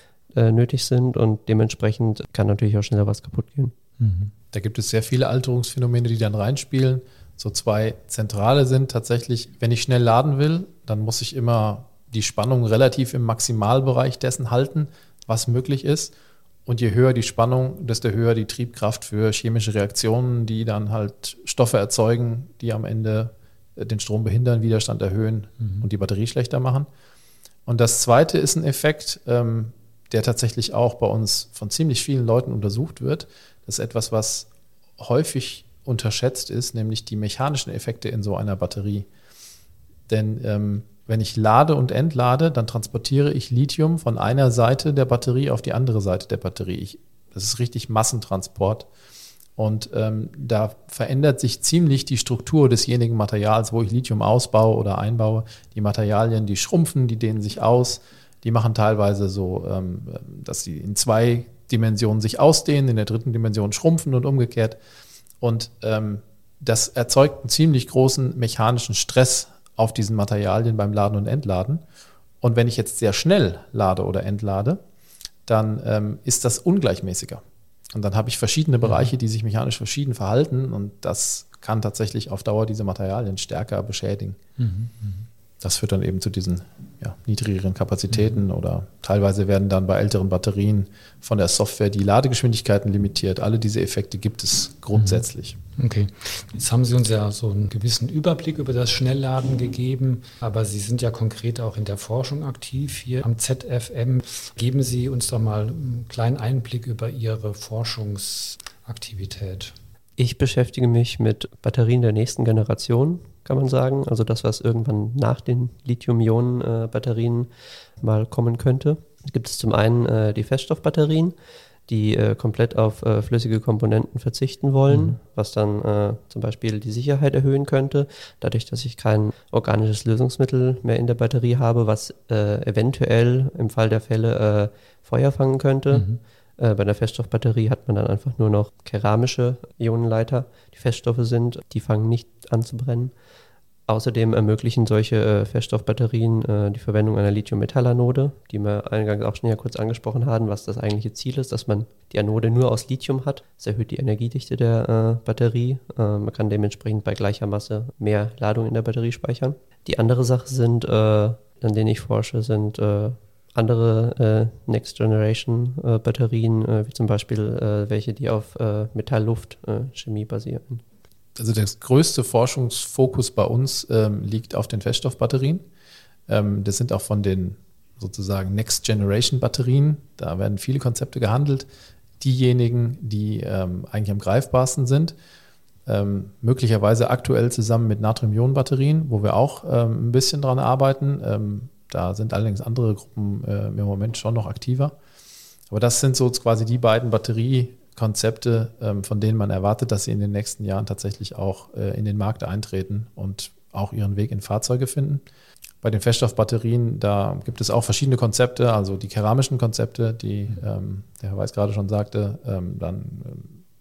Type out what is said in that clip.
äh, nötig sind und dementsprechend kann natürlich auch schneller was kaputt gehen. Mhm. Da gibt es sehr viele Alterungsphänomene, die dann reinspielen. So zwei zentrale sind tatsächlich, wenn ich schnell laden will, dann muss ich immer die Spannung relativ im Maximalbereich dessen halten, was möglich ist. Und je höher die Spannung, desto höher die Triebkraft für chemische Reaktionen, die dann halt Stoffe erzeugen, die am Ende den Strom behindern, Widerstand erhöhen mhm. und die Batterie schlechter machen. Und das zweite ist ein Effekt, ähm, der tatsächlich auch bei uns von ziemlich vielen Leuten untersucht wird. Das ist etwas, was häufig unterschätzt ist, nämlich die mechanischen Effekte in so einer Batterie. Denn ähm, wenn ich lade und entlade, dann transportiere ich Lithium von einer Seite der Batterie auf die andere Seite der Batterie. Ich, das ist richtig Massentransport. Und ähm, da verändert sich ziemlich die Struktur desjenigen Materials, wo ich Lithium ausbaue oder einbaue. Die Materialien, die schrumpfen, die dehnen sich aus. Die machen teilweise so, ähm, dass sie in zwei Dimensionen sich ausdehnen, in der dritten Dimension schrumpfen und umgekehrt. Und ähm, das erzeugt einen ziemlich großen mechanischen Stress auf diesen Materialien beim Laden und Entladen. Und wenn ich jetzt sehr schnell lade oder entlade, dann ähm, ist das ungleichmäßiger. Und dann habe ich verschiedene mhm. Bereiche, die sich mechanisch verschieden verhalten und das kann tatsächlich auf Dauer diese Materialien stärker beschädigen. Mhm. mhm. Das führt dann eben zu diesen ja, niedrigeren Kapazitäten mhm. oder teilweise werden dann bei älteren Batterien von der Software die Ladegeschwindigkeiten limitiert. Alle diese Effekte gibt es grundsätzlich. Mhm. Okay, jetzt haben Sie uns ja so einen gewissen Überblick über das Schnellladen gegeben, aber Sie sind ja konkret auch in der Forschung aktiv hier am ZFM. Geben Sie uns doch mal einen kleinen Einblick über Ihre Forschungsaktivität. Ich beschäftige mich mit Batterien der nächsten Generation, kann man sagen. Also das, was irgendwann nach den Lithium-Ionen-Batterien mal kommen könnte. Da gibt es zum einen äh, die Feststoffbatterien, die äh, komplett auf äh, flüssige Komponenten verzichten wollen, mhm. was dann äh, zum Beispiel die Sicherheit erhöhen könnte, dadurch, dass ich kein organisches Lösungsmittel mehr in der Batterie habe, was äh, eventuell im Fall der Fälle äh, Feuer fangen könnte. Mhm. Äh, bei einer Feststoffbatterie hat man dann einfach nur noch keramische Ionenleiter, die Feststoffe sind, die fangen nicht an zu brennen. Außerdem ermöglichen solche äh, Feststoffbatterien äh, die Verwendung einer Lithium-Metall-Anode, die wir eingangs auch schon ja kurz angesprochen haben, was das eigentliche Ziel ist, dass man die Anode nur aus Lithium hat. Das erhöht die Energiedichte der äh, Batterie. Äh, man kann dementsprechend bei gleicher Masse mehr Ladung in der Batterie speichern. Die andere Sache sind, äh, an denen ich forsche, sind äh, andere Next Generation Batterien, wie zum Beispiel welche, die auf Metall-Luft-Chemie basieren also der größte Forschungsfokus bei uns ähm, liegt auf den Feststoffbatterien. Ähm, das sind auch von den sozusagen Next Generation Batterien. Da werden viele Konzepte gehandelt. Diejenigen, die ähm, eigentlich am greifbarsten sind, ähm, möglicherweise aktuell zusammen mit Natrium-Ionen-Batterien, wo wir auch ähm, ein bisschen dran arbeiten. Da sind allerdings andere Gruppen äh, im Moment schon noch aktiver. Aber das sind so quasi die beiden Batterie- Konzepte, ähm, von denen man erwartet, dass sie in den nächsten Jahren tatsächlich auch äh, in den Markt eintreten und auch ihren Weg in Fahrzeuge finden. Bei den Feststoffbatterien, da gibt es auch verschiedene Konzepte, also die keramischen Konzepte, die ähm, der Herr Weiß gerade schon sagte, ähm, dann ähm,